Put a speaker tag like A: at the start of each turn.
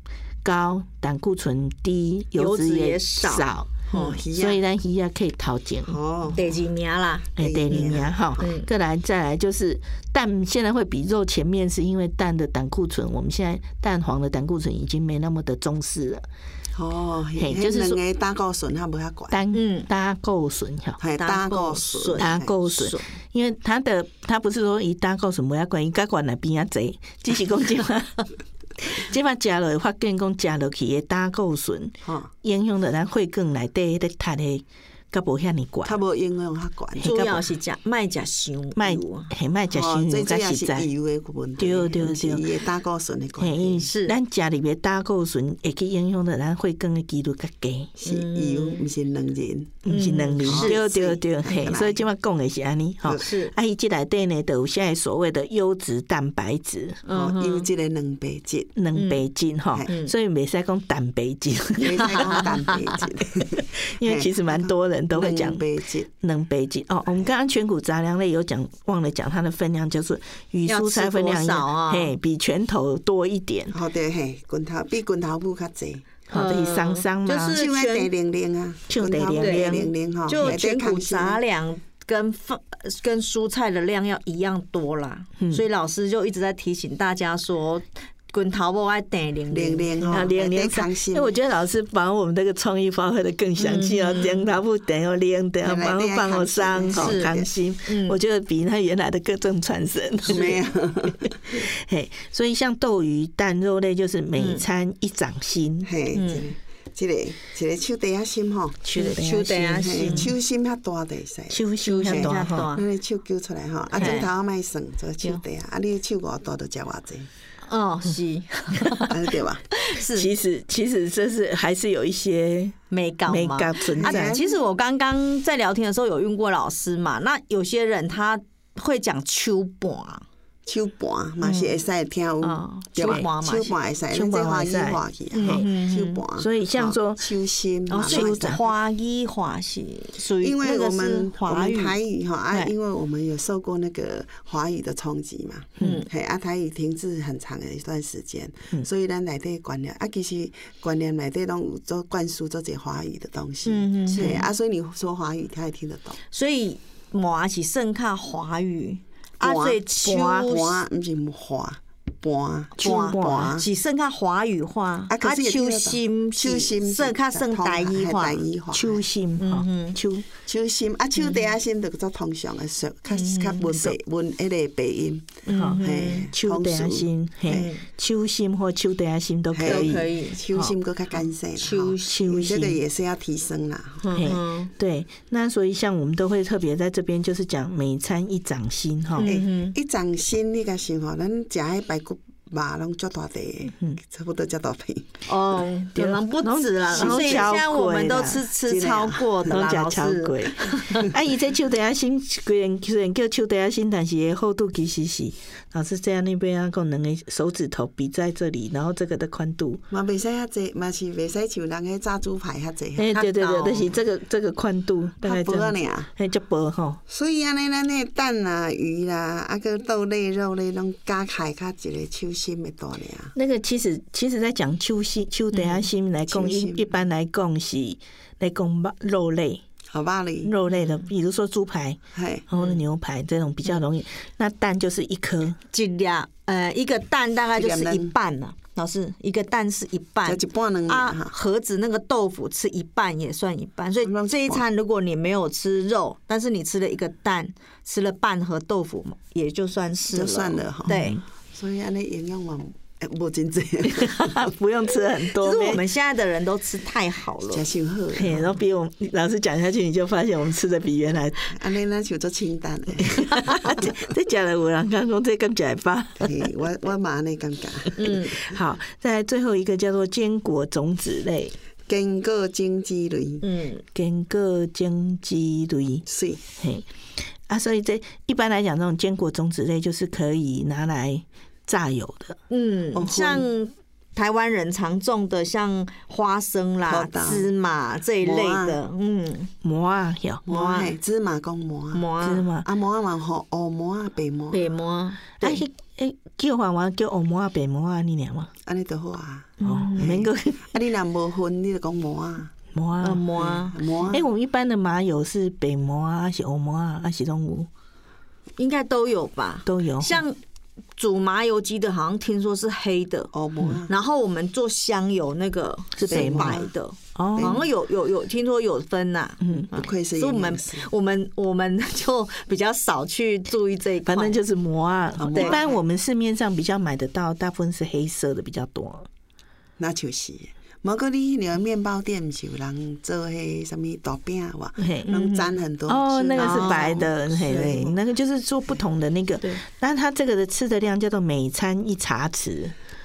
A: 高，胆固醇低，油
B: 油脂
A: 脂也
B: 也少
A: 少，
C: 吼，鱼
A: 所以
C: 啊，
A: 咱鱼也可以淘减。
C: 吼，
B: 得几年啦？
A: 哎，
C: 对
A: 对，里
C: 对
A: 面哈
B: 嗯，
A: 再来再来就是蛋，现在会比肉前面，是因为蛋的胆固醇，我们现在蛋黄的胆固醇已经没那么的重视了，
C: 吼，
A: 嘿
C: 嘿，
A: 就
C: 迄
A: 是说
C: 哦两个胆固醇较无遐悬，
A: 单
B: 嗯
A: 搭构损哈，
C: 嘿，胆固醇，
A: 胆固醇，因为它的它不是说伊胆固醇不要管，伊该管哪边啊贼，只是讲即 嘛，即嘛食落发现讲食落去的胆固醇
C: 吼，
A: 影响到咱血管内底迄个碳的，甲无遐尼
C: 较
A: 悬，
C: 无影响较悬。
B: 主要是食卖食香
A: 卖
B: 油，啊
A: 嘿卖食
C: 哦
A: 香
C: 最
A: 油
C: 主
A: 甲
C: 要
A: 实在
C: 是。油的问题，
A: 对对
C: 不是
A: 对
C: 伊的胆固醇的关
A: 嘿，
C: 系，
B: 是
A: 咱食里面胆固醇会去影响到咱血管的几率较低，
C: 是油，
A: 嗯
C: 毋是两人。
A: 毋是能力。
C: 是
B: 嗯
A: 对
C: 是
A: 对对，嘿，
C: 来
A: 所以即马讲的是安尼吼。
B: 是
A: 啊，伊即内底呢，就有现在所谓的优质蛋白质。
C: 哦，有即个两白质，
A: 蛋白质
B: 嗯
A: 哈，所以袂使讲蛋白 质，
C: 你使讲蛋白质，
A: 因为其实蛮多人 都会讲
C: 蛋白质。
A: 蛋白质哦。我们刚刚全谷杂粮类有讲，忘了讲它的分量，就是与
B: 要
A: 蔬
B: 吃
A: 菜分量一
B: 多少
A: 样，
B: 啊
A: 嘿，比拳头多一点，
C: 好的嘿，拳头比拳头母较济，
A: 好，这是桑桑嘛，
B: 呃就是
C: 手爱地零零啊，
A: 手
C: 拳
A: 地
C: 头
A: 零零
C: 地零零吼，
B: 就
C: 内底
B: 全
C: 抗
B: 谷
C: 生
B: 杂粮跟饭跟蔬菜的量要一样多啦，
A: 嗯
B: 所以老师就一直在提醒大家说，滚淘宝爱等零
C: 零
B: 零，
C: 零
A: 啊，
C: 吼，
A: 连
C: 内
A: 连
C: 底抗生
A: 因为我觉得老师把我们这个创意发挥的更详细了，连拿不等要连等要帮帮我伤好
C: 是
A: 康心，我觉得比那原来的更更传神。
C: 没有，
A: 嘿，所以像豆鱼蛋肉类就是每餐一掌心，
C: 嘿，即个即个手底下心吼，
A: 手底
B: 手啊底下
C: 嘿
B: 心
C: 手心较大就会使。
A: 修修
C: 手
A: 下
C: 比较
A: 大
B: 大
A: 哈。
C: 咱的手揪出来吼，啊，
B: 嘿
C: 枕头莫算，做手底啊，啊，你的手偌大就食偌济，
A: 嗯
B: 哦，是
C: 啊，对吧？
A: 其实其实这是还是有一些
B: 没搞
A: 美
B: 吗？
A: 感存
B: 啊，
A: 在。
B: 其实我刚刚在聊天的时候有用过老师嘛，那有些人他会讲秋半，
C: 手盘嘛是会使听有，
A: 哦
C: 对吧
B: 手盘嘛
C: 手盘会使，
A: 手
C: 咱
A: 盘
C: 这
A: 嘛
C: 花
A: 会使
C: 语话去啊，
B: 嗯
C: 嘿
B: 嗯
C: 手
B: 嗯
C: 盘。
A: 所以像说
C: 哦手心
B: 哦，
C: 嘛，
B: 所
C: 嘛
B: 以
C: 是
B: 华裔华系属于
C: 因为
B: 那
C: 我
B: 个是
C: 们我
B: 华
C: 们
B: 语，
C: 台语哈啊，
B: 对
C: 因为我们有受过那个华语的冲击嘛，
B: 嗯
C: 嘿啊，台语停滞很长的一段时间，所以咱内底的观念啊，其实观念内底拢有做灌输做些华语的东西，
B: 嗯嗯嗯
C: 嘿啊，所以你说华语他也听得懂，
B: 所以马是盛看华语，啊，
C: 盘
B: 所以秋
C: 盘不是华盘
B: 盘
C: 盘
B: 是盛看华语化，
C: 啊，可是也听
B: 秋
C: 得懂
B: 心
C: 手心
B: 盛看盛台语
C: 话，
B: 化
C: 台，语化
A: 秋心哈，秋
C: 手
B: 嗯
C: 心啊，手底啊心就做通常的说，较较文白文迄个白音，
B: 嗯
A: 哈，
C: 嘿，
A: 秋
C: 通
A: 的
C: 俗
A: 心，嘿，秋心或秋的心都可以
B: 都。可以。
C: 手心搁较干净啦，
B: 手
C: 吼
A: 心
C: 这个也是要提升啦。
A: 嘿
B: 嗯
A: 对，那所以像我们都会特别在这边就是讲每餐一掌心
B: 嗯
A: 哈，哎
C: 诶、一掌心你甲想吼，咱食迄排骨肉拢足大块的，
B: 嗯
C: 差不多足大片。
B: 哦，可能不止啦，
A: 然后
B: 所以现在我们都吃吃超过的
A: 拢
B: 啦，
A: 食
B: 老
A: 超
B: 师。
A: 过。 啊，伊这手底仔心虽然虽然叫手底仔心，但是它的厚度其实是老师这样那边啊，够两个手指头比在这里，然后这个的宽度，
C: 嘛袂使遐济，嘛是袂使像人迄炸猪排遐济，
B: 嗯
A: 哎、对对对，
B: 高
A: 但是这个这个宽度大概这
C: 较薄
A: 样
C: 啊
A: 子，
C: 尔。
A: 哎，就薄哈，
C: 所以安尼，咱迄蛋啦、鱼啦，啊个豆类、肉类，拢加开较一个手心的大尔。
A: 那个其实其实在讲秋心秋底下心来
B: 嗯
A: 供、
C: 秋
A: 一
C: 心
A: 一般来供是来供肉肉类
C: 好吧
B: 嗯
C: 哩，
A: 肉类的，比如说猪排。
C: 嘿，
A: 然后牛排这种比较容易，那蛋就是一颗，
B: 几两呃，一个蛋大概就是
C: 一两
B: 一
C: 蛋
B: 半了。老师，一个蛋是一半，
C: 就一半两
B: 啊
C: 尔，哈。
B: 盒子那个豆腐吃一半也算一半，所以
C: 那
B: 这一餐如果你没有吃肉，但是你吃了一个蛋，吃了半盒豆腐，也就算是
C: 就算了哈
B: 对，
C: 所以安尼营养嘛，诶无 真济，
A: 不用吃很
B: 就
A: 多。
B: 是我们现在的人都吃太好了
C: 食，伤好的。
A: 嘿，然后比我们老师讲下去，你就发现我们吃的比原 来，
C: 安尼咱就做清 淡的。
A: 这这讲了我刚刚说这更解吧。
C: 嘿我我嘛安尼感觉。
A: 嗯好，再来最后一个叫做坚果种子类，
C: 坚果种子类，
B: 嗯，
A: 坚果种子类，
C: 水
A: 嘿，啊，所以这一般来讲，这种坚果种子类就是可以拿来榨油的，
C: 哦
B: 嗯，像台湾人常种的，像花生啦
C: 葡、萄
B: 芝麻这一类的，嗯，
A: 磨啊有，
C: 麻
B: 麻
C: 嘿芝麻讲麻啊，
B: 麻
A: 芝麻，
C: 啊麻啊嘛吼，黑麻啊白麻，
B: 北麻，
A: 啊
B: 对，
A: 迄诶，叫法我叫红磨啊，白磨啊，你俩嘛，
C: 安尼就好啊。
A: 哦，免个
C: 啊你若无分，你就讲麻啊，
A: 磨啊
B: 呃。麻
C: 麻啊
A: 哎、，我们一般的麻油是北麻啊，还是欧麻啊，还是东吴
B: 应该都有吧，
A: 都
C: 哦
A: 有。
B: 像煮麻油鸡的，好像听说是黑的，
C: 黑麻
A: 嗯
C: 啊，
B: 然后我们做香油那个是
A: 北麻
B: 白的，好
A: 哦，
B: 像有有有听说有分呐、嗯，
C: 不愧是
B: 所以我
C: 营养
B: 们
C: 师。
B: 我们我们 就比较少去注意这一块，
A: 反正就是麻啊。
C: 哦
A: 一
C: 对
A: 般我们市面上比较买得到，大部分是黑色的比较多。
C: 那就是。无过你迄个面包店毋是有人做迄什物大饼哇
A: 嘿，
C: 拢沾很多。
A: 哦，
C: 是
A: 那个
C: 啊
A: 是白的，嘿
C: 是
A: 对，那个哦就是做不同的那个。那它这个的吃的量叫做每餐一茶匙，